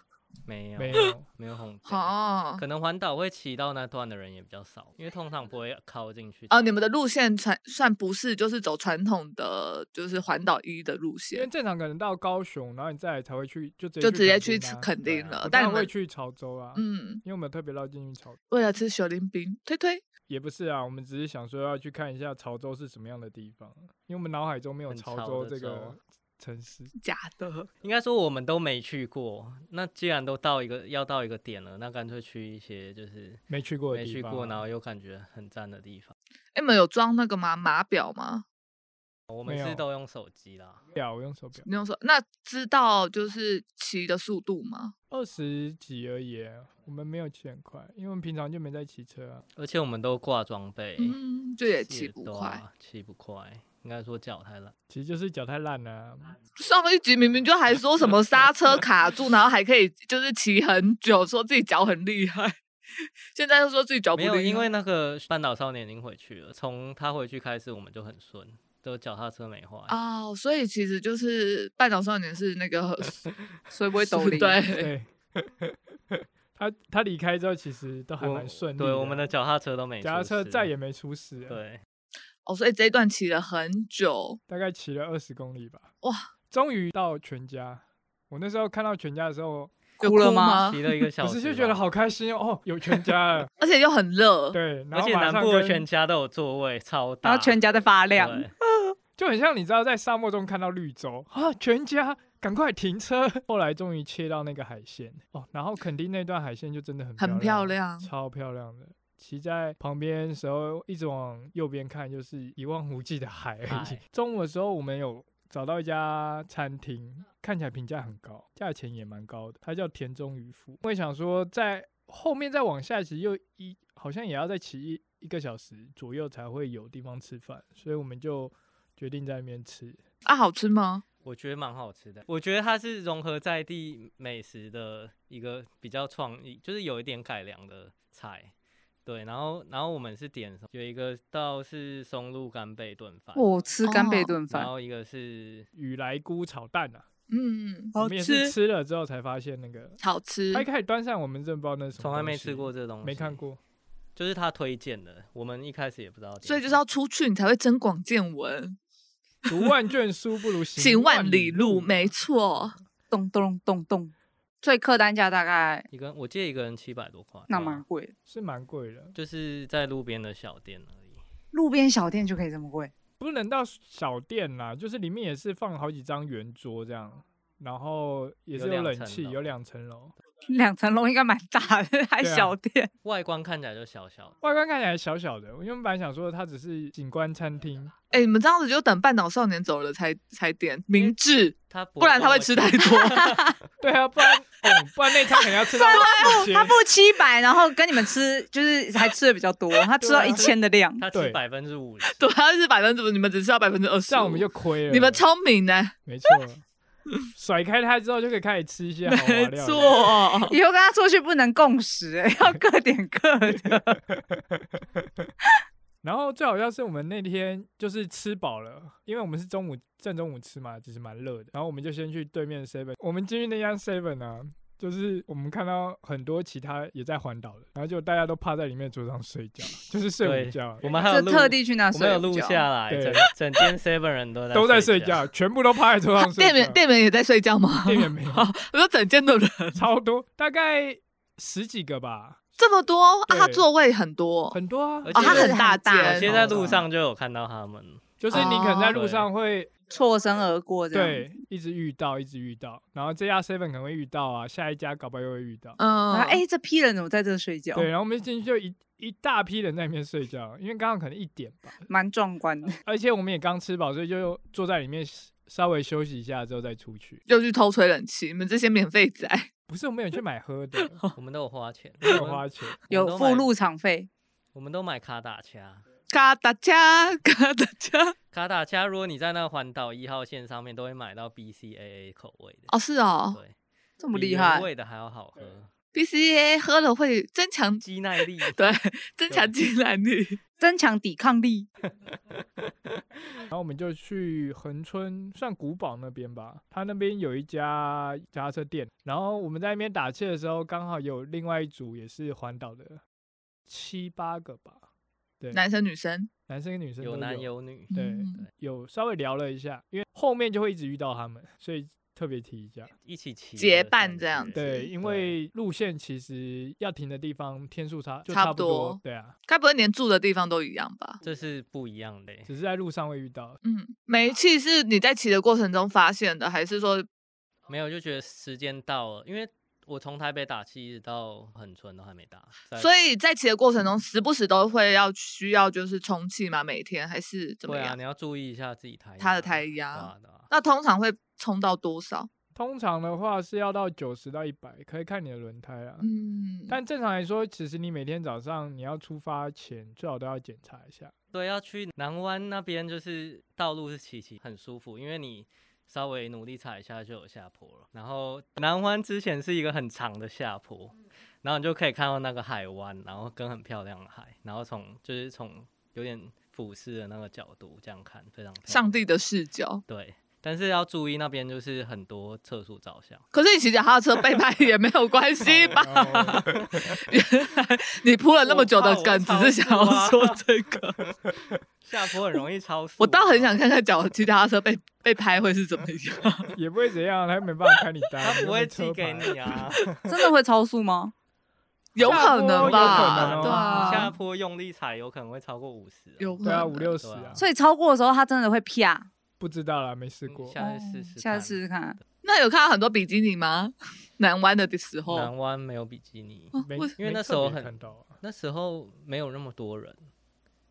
没有没有啊没有红灯哦可能环岛会骑到那段的人也比较少，因为通常不会靠近去。哦，你们的路线传算不是就是走传统的，就是环岛一的路因为线，正常可能到高雄，然后你再来才会去，就直接就直接去垦垦丁啊对丁啊了我。当但然你会们去潮州啊，嗯，因为我们特别绕进去潮，为了吃雪林冰，推推也不是啊，我们只是想说要去看一下潮州是什么样的地方，啊因为我们脑海中没有很潮潮州的这个州城市。假的。应该说我们都没去过。那既然都到一个要到一个点了，那干脆去一些就是没去过的没地去方过，啊然后又感觉很赞的地方。哎，你们有装那个吗？码表吗？我每没次有都用手机啦，表我用手表，你用说，那知道就是骑的速度吗？二十几而已耶，我们没有骑很快，因为我们平常就没在骑车啊。而且我们都挂装备，嗯，就也骑卸不多快。啊，骑不快，应该说脚太懒。其实就是脚太烂了、啊上一集明明就还说什么刹车卡住，然后还可以就是骑很久，说自己脚很厉害，现在又说自己哦脚不没厉害。有，因为那个半岛少年已经回去了，从他回去开始，我们就很顺，都脚踏车没坏。哦，所以其实就是半岛少年是那个所以不会抖零。，对，对， 他他离开之后其实都还我蛮顺利对，我们的的脚踏车都没出事，脚踏车再也没出事，，对，哦，所以这一段骑了很久，大概骑了二十公里吧，哇，终于到全家。我那时候看到全家的时候，有哭了吗，吗？骑了 一个小我时吧，是就觉得好开心哦，哦有全家了 而且又很热，对，然而后且马南上部的跟全家都有座位，超大， 然后全家在发亮，哦对就很像你知道在沙漠中看到绿洲啊，全家赶快停车。 后来终于切到那个海线哦，然后垦丁那段海线就真的很很漂漂亮超漂亮的。骑在旁边的时候，一直往右边看，就是一望无际的海而已海。中午的时候，我们有找到一家餐厅，看起来评价很高，价钱也蛮高的，它叫田中渔夫。我也想说，在后面再往下骑，又一好像也要再骑一一个小时左右才会有地方吃饭，所以我们就决定在那边吃。啊，好吃吗？我觉得蛮好吃的。我觉得它是融合在地美食的一个比较创意，就是有一点改良的菜。对，然后然后我们是点什么有一个道是松露干贝炖饭，我吃干贝哦炖然饭，后一个是雨来菇炒蛋啊，嗯，我们也是吃了之后才发现那个，好吃它一。开始端上我们真的不知道那是什么，从来没吃过，这东西，没看，过。就是他推荐的，我们一开始也不知道点什么，所以就是要出去，你才会增广见闻，读万卷书不如行行万里里路，路，没错。咚咚咚咚，所以客单价大概一个人我记得一个人七百多块，那对啊蛮贵的，是蛮贵的，就是在路边的小店而已。路边小店就可以这么贵，不能到小店啦，就是里面也是放好几张圆桌这样，然后也是有两冷层气，楼有两层楼，两层楼应该蛮大的，还对啊小店，外观看起来就小小的，外观看起来小小的，我原本想说它只是景观餐厅，哎、你们这样子就等半岛少年走了才才点，明智，它不然他会吃太多。 对啊，不然、哦、不然那餐可能要吃到啊四千他付七百，然后跟你们吃，就是还吃的比较 多，他吃到对一啊千的量，他对吃百分之五十，对，他是百分之，你们只吃到百分之二十，这样我们就亏了。你们聪明呢、没错，甩开它之后就可以开始吃一些豪华没料理。 错，以后跟他出去不能共食、欸，要各点各 的。然后最好笑是我们那天就是吃饱了，因为我们是中午正中午吃嘛，其实蛮热的。然后我们就先去对面 seven，我们进去那家 seven 啊，就是我们看到很多其他也在环岛的，然后就大家都趴在里面桌上睡觉，就是睡午对觉，，我们还有就录特地 去那我们睡有午录觉下来，对整整间 seven 人都在都在睡觉觉，，全部都趴在桌上睡店觉。员店员也在睡觉 吗？店员没有，我说整间的人超多，大概十几个吧，这么多啊，对他座位很多很多啊。而哦，且他很大很大有间，哦些在路上就有看到他们，就是你可能在路哦上会错身而过这样。对，一直遇到，一直遇到，然后这家 seven 可能会遇到啊，下一家搞不好又会遇到。嗯，然后哎、这批人怎么在这睡觉？对，然后我们一进去就一一大批人在那边睡觉，因为刚刚可能一点吧，蛮壮观的。而且我们也刚吃饱，所以就坐在里面稍微休息一下之后再出去。又去偷吹冷气，你们这些免费仔，不是我们有去买喝的，我们都有花钱，没 有花钱，我有们都付买入场费，我们都买卡打掐。嘎达加嘎达加，卡打掐，如果你在那个环岛一号线上面，都会买到 BCAA 口味的哦，是哦对，这么比厉原害，味的还要好喝， ，BCA 喝了会增强肌耐力。对增强肌耐力，增强抵抗力。 然后我们就去恒春，算古堡那边吧，它那边有一家脚踏车店，然后我们在那边打气的时候，刚好有另外一组也是环岛的，七八个吧，对男生女生男生跟女生有都男有女，对嗯有稍微聊了一下，因为后面就会一直遇到他们，所以特别提一下。一起骑结的伴感这样觉子对，因为路线其实要停的地方天数差就差差不不多对啊，该不会连住的地方都一样吧？这是不一样的欸。只是在路上会遇到。嗯，煤气是你在骑的过程中发现的，还是说没有，就觉得时间到了，因为我从台北打气一直到很纯都还没打，所以以在骑的过程中，时不时都会要需要就是充气嘛，每天还是怎么对啊，样？你要注意一下自己胎他的胎压压对啊对啊那通常会充到多少？通常的话是要到九十到一百，可以看你的轮胎啦。嗯，但正常来说，其实你每天早上你要出发前，最好都要检查一下。对，要去南湾那边，就是道路是崎岖，很舒服，因为你稍微努力踩一下就有下坡了。然后南湾之前是一个很长的下坡，嗯然后你就可以看到那个海湾，然后跟很漂亮的海，然后从就是从有点俯视的那个角度这样看，非常漂亮上帝的视角。对。但是要注意那边就是很多测速照相，可是你骑脚踏车被拍也没有关系吧？你铺了那么久的我怕我梗，只超是想要速啊说这个。下坡很容易超速。啊我倒很想看看脚骑脚踏车被被拍会是怎么样。也不会怎样，他没办法开你单，他不会又没寄车给牌。你啊，真的会超速吗？有下可坡能有吧，可能哦对下啊，坡用力踩有可能会超过五十、有可对啊，五能。六十对啊啊，所以超过的时候，它真的会啪。不知道啦，没试嗯过。下次试试看，哦下次试试看。那有看到很多比基尼吗？ 南湾的时候，南湾没有比基尼，哦没，为因为没那特时候别很看到啊，那时候没有那么多人，